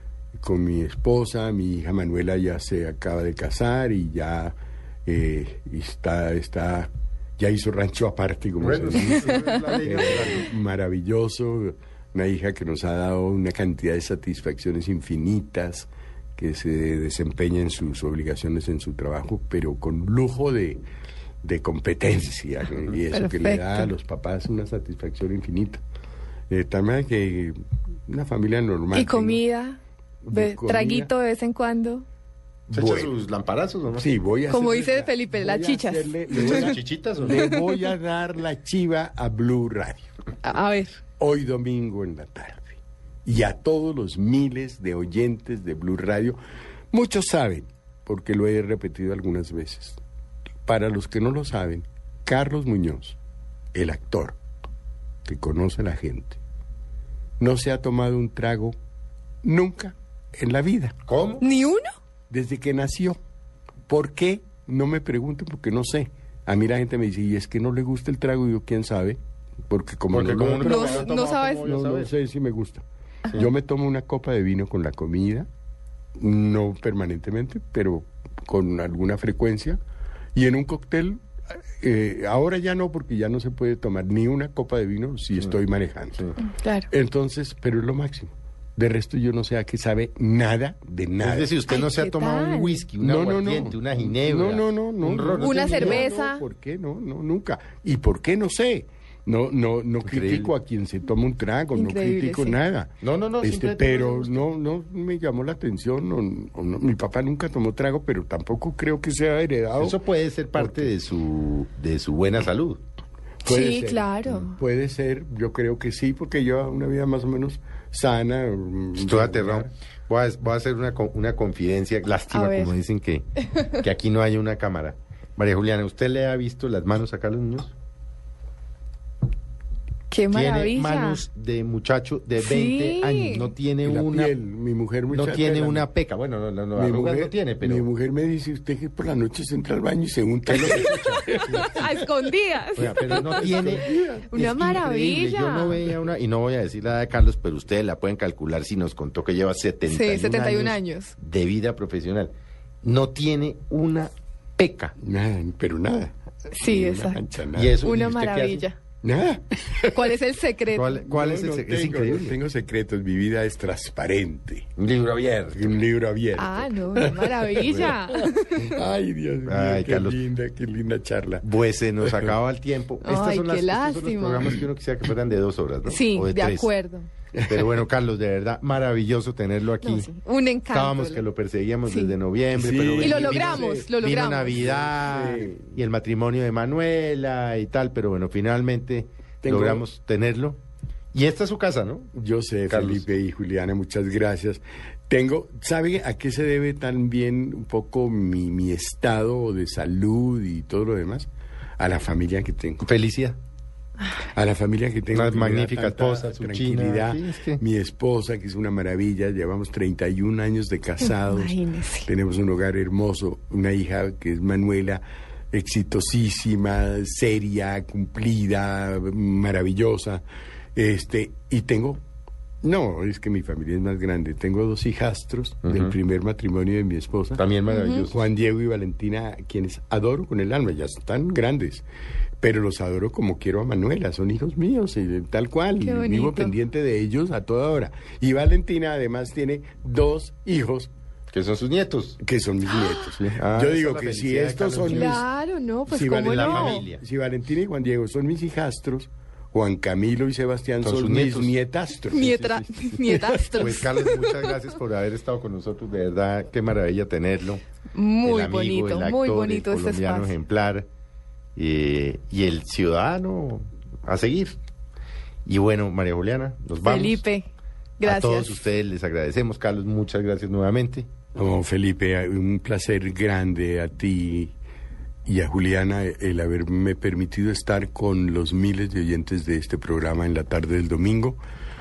con mi esposa, mi hija Manuela ya se acaba de casar y ya eh, está, está, ya hizo rancho aparte, como se dice. Este, Eh, maravilloso, una hija que nos ha dado una cantidad de satisfacciones infinitas, que se desempeña en sus obligaciones, en su trabajo, pero con lujo de, de competencia, ¿no? y eso que le da a Perfecto. los papás una satisfacción infinita. Eh, también que una familia normal. Y tengo- comida. ve- comida. Traguito de vez en cuando. ¿Se echa Bueno. sus lamparazos o no? Sí, voy a Como hacerle dice Felipe, voy las a chichas. hacerle- ¿Se le echa voy a- sus chichitas o no? le voy a dar la chiva a Blue Radio. A, a ver. hoy domingo en la tarde. Y a todos los miles de oyentes de Blue Radio, muchos saben, porque lo he repetido algunas veces. Para los que no lo saben, Carlos Muñoz, el actor que conoce a la gente, no se ha tomado un trago nunca en la vida, ¿Cómo? ¿Ni uno? desde que nació. ¿Por qué? No me pregunten porque no sé. A mí la gente me dice, y es que no le gusta el trago, y yo, ¿quién sabe? Porque como Porque no lo como ha uno No, lo ha no tomado, sabes. ¿cómo voy a no, no saber? sé si me gusta. Yo me tomo una copa de vino con la comida, no permanentemente, pero con alguna frecuencia. Y en un cóctel, eh, ahora ya no, porque ya no se puede tomar ni una copa de vino si estoy manejando. Sí. Claro. Entonces, pero es lo máximo. De resto yo no sé a qué sabe nada de nada. Es decir, usted Ay, no se ¿qué ha tomado tal? un whisky, una aguardiente, una ginebra. No, no, no, no. un ron, no, no Una sé, señor, ni- cerveza. no, ¿Por qué no? No, nunca. ¿Y por qué no sé? No, no, no Increíble. critico a quien se toma un trago, Increíble, no critico sí. nada. No, no, no, Este, simplemente no le pero gusta. no, no me llamó la atención. no, no, no, mi papá nunca tomó trago, pero tampoco creo que sea heredado. Eso puede ser parte de su, de su buena salud. Puede Sí, ser. Mm. claro. Puede ser, yo creo que sí, porque lleva una vida más o menos sana. mm, Estoy regular. aterrado. Voy a, voy a hacer una, co- una confidencia. A Lástima, ver. como dicen que, que aquí no hay una cámara. María Juliana, ¿usted le ha visto las manos acá a los niños? Qué Tiene maravilla. manos de muchacho de 20 Sí. años. No Y tiene la una, piel, mi mujer muy no chata tiene de la- una peca. Bueno, no, no, no, mi arrugas mujer, no tiene, mi pero. mujer me dice, usted que por la noche se entra al baño y se unta los A escondidas. Oiga, pero no tiene. Una es increíble. maravilla. Yo no veía una. Y no voy a decir la edad de Carlos, pero ustedes la pueden calcular si nos contó que lleva 71, Sí, 71 años años. de vida profesional. No tiene una peca. Nada, pero nada. Sí, Ni una exacto. mancha, nada. Y eso- Una usted qué hace? maravilla. Nada. ¿Cuál es el secreto? ¿Cuál, cuál es No, el no sec- Es tengo, no increíble. tengo secretos, mi vida es transparente. Un libro abierto. Un libro abierto. Ah, no, una maravilla. Ay, Dios mío, Ay, qué Carlos. linda, qué linda charla. Pues se nos acaba el tiempo. Ay, qué estos son los lástima. programas que uno quisiera que fueran de dos horas, ¿no? Sí, O de, tres. acuerdo. Pero bueno, Carlos, de verdad, maravilloso tenerlo aquí. No, sí, Un encanto. Estábamos que lo perseguíamos Sí. desde noviembre. Sí. Pero Y vino- vino- lo logramos, lo vino logramos. Navidad Sí. y el matrimonio de Manuela y tal, pero bueno, finalmente Tengo- logramos tenerlo. Y esta es su casa, ¿no? Yo sé, Carlos. Felipe y Juliana, muchas gracias. Tengo, ¿sabe a qué se debe también un poco mi, mi estado de salud y todo lo demás? A la familia que tengo. Felicidad. A la familia que tengo. Una que me da magnífica tanta esposa, su tranquilidad. china. Sí, es que- Mi esposa, que es una maravilla, llevamos 31 años de casados. Imagínese. Tenemos un hogar hermoso, una hija que es Manuela, exitosísima, seria, cumplida, maravillosa. Este, y tengo, no, es que mi familia es más grande. Tengo dos hijastros del Ujú. primer matrimonio de mi esposa. También maravilloso. Pues Juan Diego y Valentina, quienes adoro con el alma, ya están grandes, pero los adoro como quiero a Manuela, son hijos míos, y de- tal cual, Qué y bonito. vivo pendiente de ellos a toda hora. Y Valentina además tiene dos hijos Que son sus nietos. que son mis nietos. Ah, Yo esa digo es la que si felicidad de estos Carlos son mis, Junior. Claro, no, pues Sí, cómo vale la no. familia. si Valentina y Juan Diego son mis hijastros, Juan Camilo y Sebastián Son son, sus mis nietos. nietastros. Nietra- Nietastros. Pues Carlos, muchas gracias por haber estado con nosotros. De verdad, qué maravilla tenerlo. muy El amigo, bonito, el muy actor, bonito el este colombiano espacio. ejemplar eh, y el ciudadano a seguir. Y bueno, María Juliana, nos vamos. Felipe, A gracias. todos ustedes les agradecemos. Carlos, muchas gracias nuevamente. No, Felipe, un placer grande a ti y a Juliana el haberme permitido estar con los miles de oyentes de este programa en la tarde del domingo.